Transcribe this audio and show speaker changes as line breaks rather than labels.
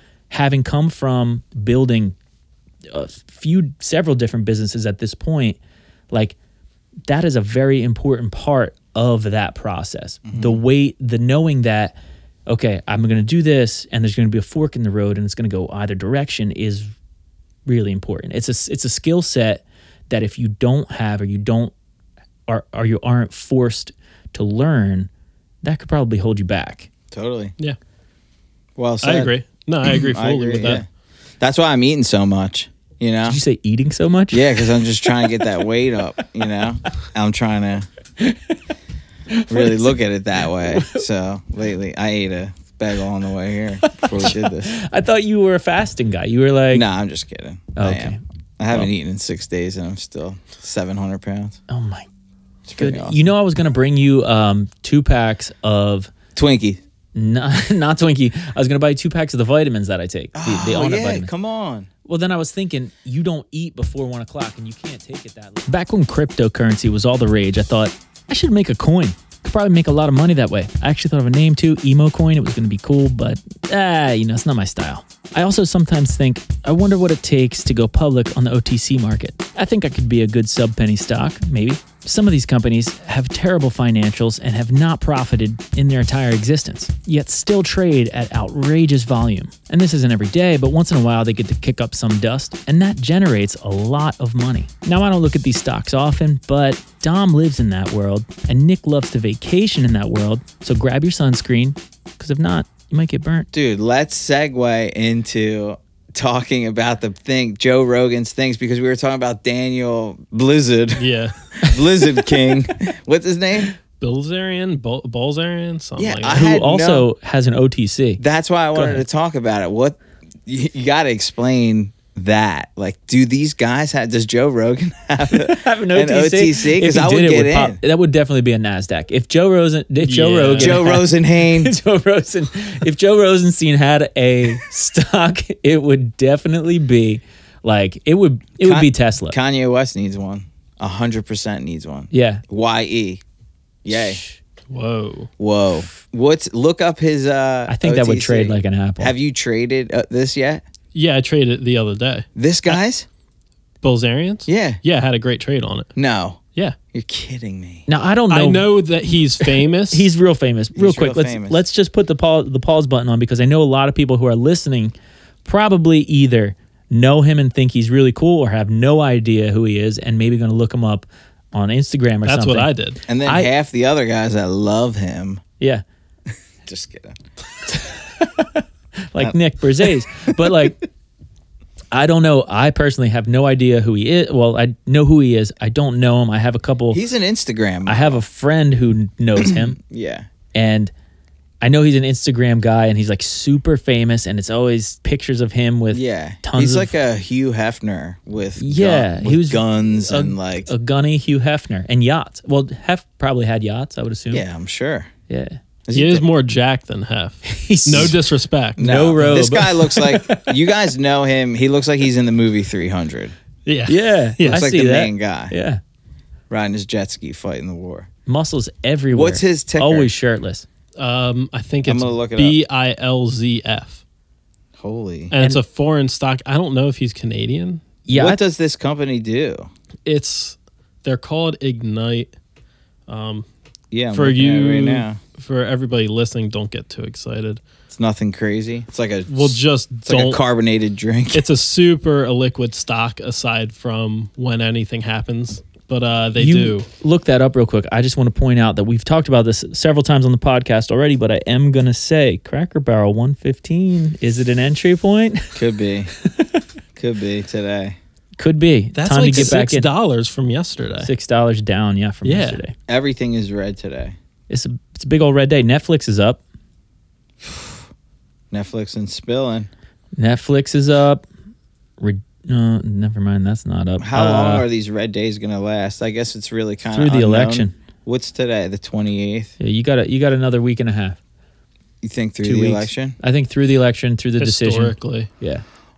having come from building a few several different businesses at this point like that is a very important part of that process the weight the knowing that okay i'm going to do this and there's going to be a fork in the road and it's going to go either direction is really important it's a s- it's a skill set that if you don't have or you don't or, or you aren't forced to learn, that could probably hold you back.
Totally.
Yeah,
Well
I
said.
agree. No, I agree fully
I agree,
with
yeah.
that.
That's why I'm eating so much. You know.
Did you say eating so much?
Yeah, because I'm just trying to get that weight up. You know, I'm trying to really look at it that way. So lately, I ate a bagel on the way here before we did this.
I thought you were a fasting guy. You were like, Oh,
No, I'm just kidding. I,
Okay.
am. I haven't eaten in six days, and I'm still 700 pounds.
oh my
It's
good.
pretty
You know, I was gonna bring you um, two packs of
Twinkie.
not, not Twinkie. I was gonna buy two packs of the vitamins that I take. The, the
Oh
Honor
yeah,
vitamins.
come on.
Well, then I was thinking, you don't eat before one o'clock and you can't take it that late. Back when cryptocurrency was all the rage, I thought I should make a coin. Could probably make a lot of money that way. I actually thought of a name too, Emo Coin. It was going to be cool, but ah, you know, it's not my style. I also sometimes think, I wonder what it takes to go public on the OTC market. I think I could be a good sub penny stock, maybe. Some of these companies have terrible financials and have not profited in their entire existence, yet still trade at outrageous volume. And this isn't every day, but once in a while they get to kick up some dust, and that generates a lot of money. Now, I don't look at these stocks often, but Dom lives in that world, and Nick loves to vacation in that world, so grab your sunscreen, because if not, you might get burnt.
dude let's segue into talking about the thing joe rogan's things because we were talking about daniel blizzard
Yeah,
blizzard king what's his name
Bilzerian, Bol- Bolzerian, something
Yeah,
like
I
that.
had
Who
no-
also has an OTC.
that's why i wanted to
ahead.
talk about it what you, you got to explain that like do these guys have does joe rogan have, a,
have an
an
OTC.
otc
If
because
he
i would
did, it
get
would pop-
in
that would definitely be a Nasdaq. If Joe Rosen, if Joe
Yeah.
Rogan,
joe
had-
rosenhain
Joe Rosen, if Joe Rosenstein had a stock, it would definitely be like it would it would
Con-
be Tesla.
kanye west needs one 100% needs one
yeah.
ye yay
Whoa,
Whoa. What's look up his uh
I think that would
OTC.
trade like an apple.
Have you traded uh, this yet?
yeah, I traded it the other day.
This guy's?
Bolzerians.
yeah.
yeah, I had a great trade on it.
No.
Yeah,
You're kidding me.
Now I don't know.
I know that he's famous.
He's real famous. Real quick,
real
let's
famous.
let's just put the pause the pause button on because I know a lot of people who are listening probably either know him and think he's really cool or have no idea who he is and maybe going to look him up on Instagram or
that's
something.
what I did.
And then
I-
half the other guys that love him.
Yeah.
Just kidding.
like Nick Berzes. but like, I don't know. I personally have no idea who he is. Well, I know who he is. I don't know him. I have a couple.
He's an Instagram.
I have a friend who knows him,
yeah.
and I know he's an Instagram guy, and he's like super famous, and it's always pictures of him with
Yeah.
tons
He's
of
like a Hugh Hefner with gun-
yeah,
with guns
a-
and like
a gunny Hugh Hefner and yachts. Well, Hef probably had yachts, I would assume.
yeah, I'm sure.
yeah.
He is more Jack than Hef.
He's-
no disrespect.
no robe.
This guy looks like you guys know him. He looks like he's in the movie 300,
Yeah.
yeah,
Yeah.
I
Looks like
see
the
that.
main guy.
Yeah,
riding his jet ski, fighting the war.
muscles everywhere.
What's his ticker?
Always shirtless.
Um, I think
I'm
it's
gonna look it up.
B I L Z F,
Holy.
and, it's a foreign stock. I don't know if he's Canadian.
Yeah,
what
I-
does this company do?
It's they're called Ignite.
Yeah, I'm
for
looking at it
you
right now.
for everybody listening, don't get too excited.
It's nothing crazy. It's like a
Well, just
it's
don't.
like a carbonated drink.
it's a super illiquid stock aside from when anything happens, but uh, they
you
do.
look that up real quick. I just want to point out that we've talked about this several times on the podcast already, but I am gonna say Cracker Barrel 115. Is it an entry point?
Could be. Could be today.
Could be.
That's
Time
like
to get
six
back in.
dollars from yesterday.
Six dollars down, yeah, from
Yeah.
yesterday.
Everything is red today.
It's a it's a big old red day. Netflix is up.
Netflix and spilling.
Netflix is up. Re- uh, never mind, that's not up.
How long
Uh,
are these red days going to last? I guess it's really kind of
Through the election.
What's today? The 28th.
yeah, you got a, you got another week and a half.
You think through
Two
the
weeks.
election?
I think through the election, through the decision.
Historically,
Yeah.